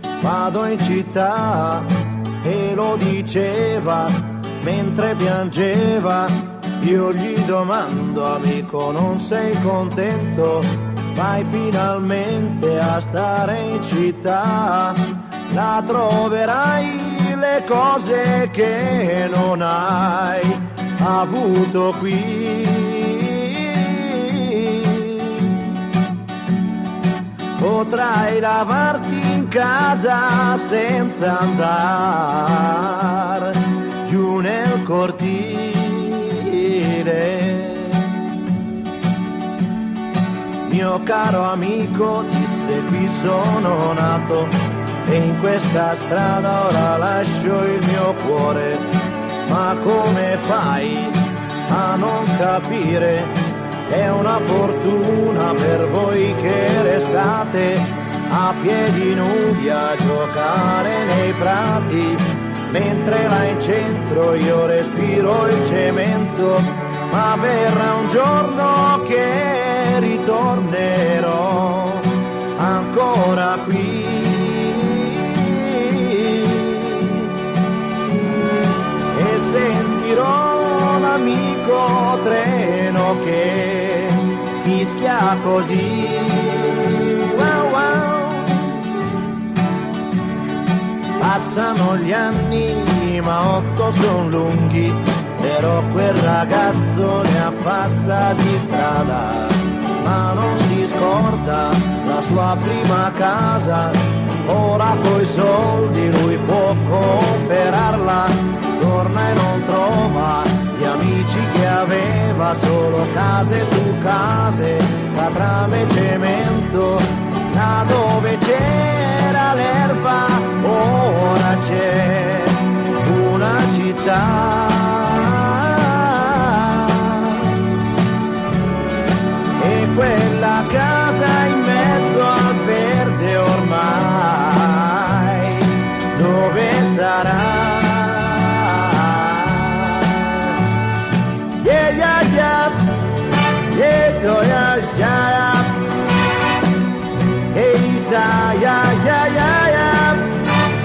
vado in città e lo diceva mentre piangeva io gli domando amico non sei contento vai finalmente a stare in città la troverai le cose che non hai avuto qui. Potrai lavarti in casa senza andare giù nel cortile. Mio caro amico disse qui sono nato e in questa strada ora lascio il mio cuore. Ma come fai a non capire? È una fortuna per voi che restate a piedi nudi a giocare nei prati, mentre là in centro io respiro il cemento ma verrà un giorno che ritornerò ancora qui. E sentirò l'amico treno che fischia così. Wow, wow. Passano gli anni, ma otto son lunghi, però quel ragazzo ne ha fatta di strada, ma non si scorda la sua prima casa, ora coi soldi lui può comprarla, torna e non trova gli amici che aveva, solo case su case, da trame e cemento, là dove c'era l'erba, ora c'è una città e quella casa in mezzo al verde ormai dove sarà yeah, yeah, yeah. Yeah, yeah, yeah, yeah. Hey, sa, yeah, yeah, yeah, yeah.